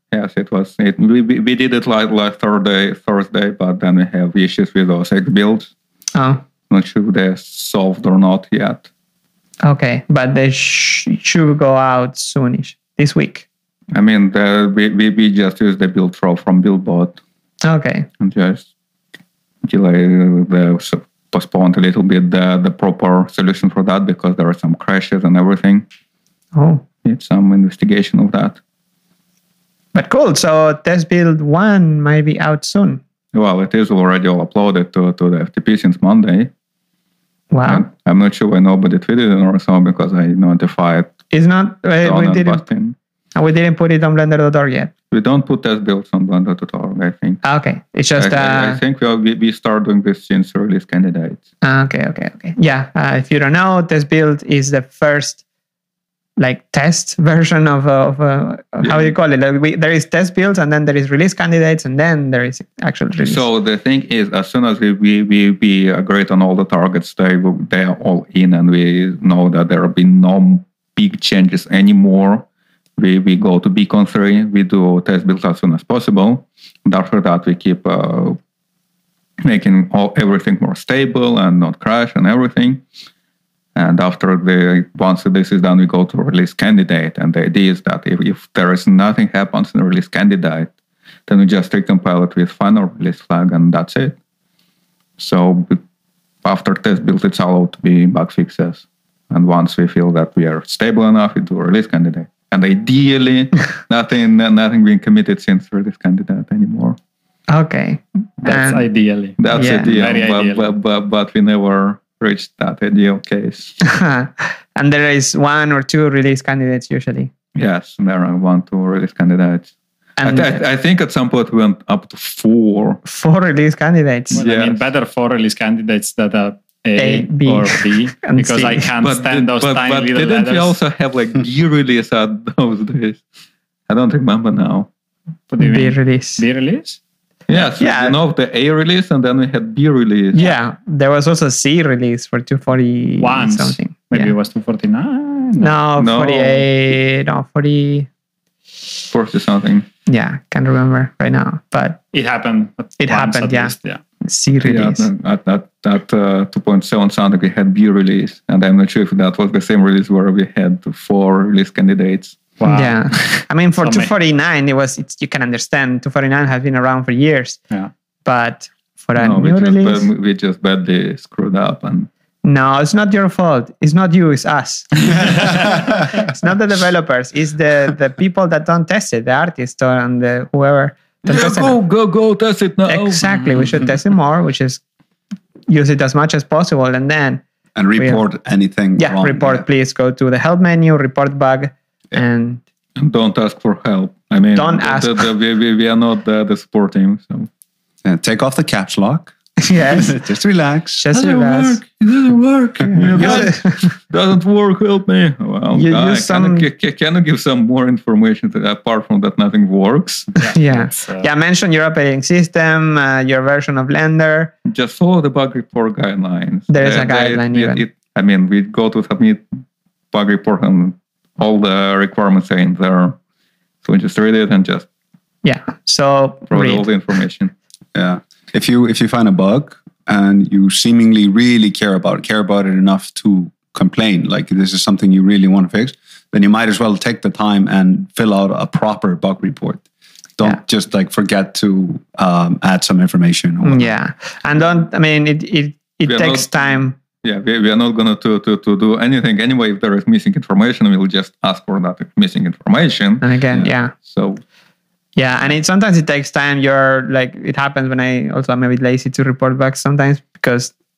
Yes, it was. It, we, we we did it like last Thursday, Thursday, but then we have issues with those X builds. Oh, Not sure they're solved or not yet. okay. But they sh- should go out soonish this week. I mean, the, we, we we just use the build throw from Buildbot Okay. and just delay the so postponed a little bit the, the proper solution for that because there are some crashes and everything. Oh, Need some investigation of that. but cool. So test build one might be out soon. Well, it is already all uploaded to, to the FTP since Monday. Wow. And I'm not sure why nobody tweeted it or so because I notified It's not. Uh, Don we and didn't. uh, Bastian. We didn't put it on Blender.org yet. We don't put test builds on Blender.org, I think. Ah, Okay. It's just. I, I- I Uh, think we, are, we, we start doing this since release candidates. ah, okay. Okay. Okay. Yeah. Uh, if you don't know, test build is the first, like test version of, uh, of uh, how do you call it? Like we, there is test builds, and then there is release candidates, and then there is actual release. So the thing is, as soon as we, we, we, we agreed on all the targets, they, will- they are all in and we know that there will be no big changes anymore. We, we go to Beacon 3, we do test builds as soon as possible. And after that, we keep uh, making all everything more stable and not crash and everything. And after the once this is done, we go to release candidate. And the idea is that if, if there is nothing happens in the release candidate, then we just recompile it with final release flag and that's it. So b- after test build, it's allowed to be bug fixes. And once we feel that we are stable enough, we do release candidate. And ideally, nothing nothing being committed since release candidate anymore. okay. That's And- ideally. That's Yeah, ideal, very but, ideal. But, but, but we never reached that ideal case. and there is one or two release candidates usually. yes, there are one, two release candidates. I, And th- I th- I think at some point we went up to four. four release candidates. Well, I mean, Yes. better for release candidates that are A, A, B, or B and because C. I can't stand did- those but, tiny but little didn't we letters. also have like B release at those days? I don't remember now. What do you Be mean? released. B release? Yes, Yeah. you know the A release and then we had B release. Yeah, there was also C release for 240 Once. something. Maybe Yeah. it was 249. No, No. 48, no, 40. Forty something. Yeah, can't remember right now, but It happened. once It happened, at yeah. least, yeah. C Yeah, release. at at, at uh, two point seven something we had B release, and I'm not sure if that was the same release where we had four release candidates. Wow. Yeah, I mean for So many. 249 it was. It's, you can understand 249 has been around for years, Yeah. but for a no, we new just, release, bad- we just badly screwed up, and no, it's not your fault. It's not you. It's us. it's not the developers. It's the the people that don't test it, the artists or and the whoever. don't test it. go go go test it now. Exactly. We Mm-hmm. should test it more, which is use it as much as possible. And then, and report anything. yeah, wrong. report, please go to the help menu, report bug, and And don't ask for help. I mean, Don't the- ask. the- the- we, we, we are not the, the support team, so. Yeah, take off the caps lock. yes, Just relax. just relax. It doesn't work. You Yeah. guys, doesn't work. Help me. Well, You I use can, some- I- ca- can you give some more information to, apart from that nothing works? Yeah. It's, uh, Yeah, mention your operating system, uh, your version of Blender. Just follow the bug report guidelines. There is a They- they- guideline it- even. it- I mean, we go to submit bug report and all the requirements are in there. So we just read it and just Yeah. So provide all read. the information. Yeah. If you if you find a bug and you seemingly really care about it, care about it enough to complain, like this is something you really want to fix, then you might as well take the time and fill out a proper bug report. Don't Yeah. just like forget to um, add some information. Or whatever. Mm, Yeah, and don't. I mean, it it, it We are takes not- time. Yeah, we, we are not going to, to to do anything anyway. If there is missing information, we'll just ask for that missing information. And again, Yeah. yeah. So Yeah, and it sometimes it takes time. You're like it happens when I also I'm a bit lazy to report back sometimes because